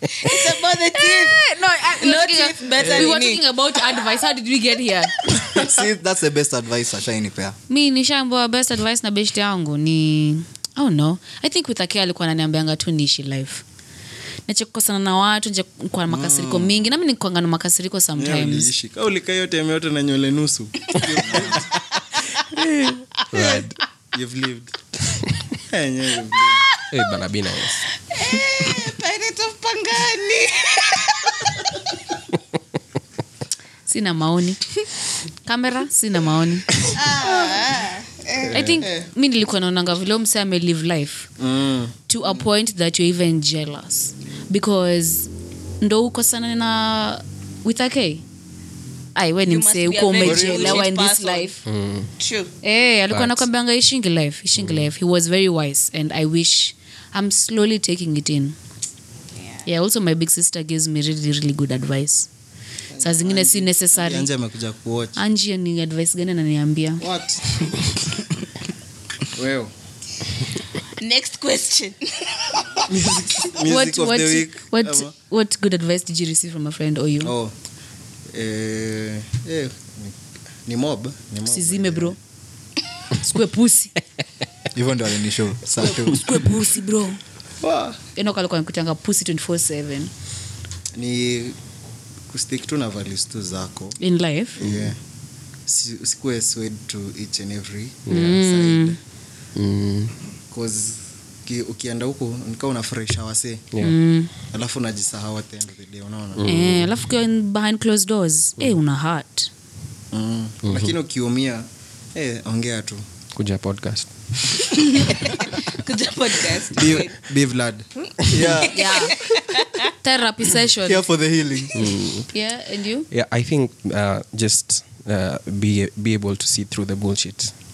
about the teeth Eh, no, I- we were No talking- teeth, better we were unique. talking about advice. How did we get here? see that's the best advice ashainipea mi nishaambiwa best advice na best yangu ni I don't know. i think with ake alikuwa ananiambianga tu niishi life nachekukosana na watu nache- kwa makasiriko mingi nami nikwanga na makasiriko Wewe sometimes uliishi ka Yaani ulikaa hiyo time yote na nywele nusu you've lived Eh, nyewe you've lived. Eh, bana, be nice. pirate of panga gani sina maoni kamera sina maoni i think mi nilikuwa naonanga vile huyu msee ame live life to a point that you're even jealous because ndo uko sana na with ak ai we ni You must msee be a uko very umejelewa in this diligent person. life True. Eh, alikuwa But- anakwambianga ishing life ishing life he was very wise and i wish i'm slowly taking it in yeah, also my big sister gives me really really good advice saa zingine si necessary Anja amekuja kuwatch. anji ni advice gani ananiambia What? Wewe. next question Music what, of what, the week. what, Ama- what good advice did you receive from a friend or you Oh. Eh, eh, ni- ni mob, ni mob. sizime bro sikue pusi hivyo ndo alinisho saa tu sikue pusi bro Wah. enokalikuchanga pusi 24 Ni kustick tu na values tu zako. in life Yeah. Si- Usikuwe swayed to each and every Mm. side. Mm, Cause uki- ukienda huku nikaa unafurahisha wasee Mm. alafu unajisahau at the end of the day unaona Eh, alafu ukiwa in- behind closed doors eh, una heart Mm. lakini ukiumia eh, ongea tu kuja podcast kuja podcast be, be Vlad. yeah, yeah. therapy session here for the healing yeah and you yeah i think uh, just uh, be, be able to see through the bullshit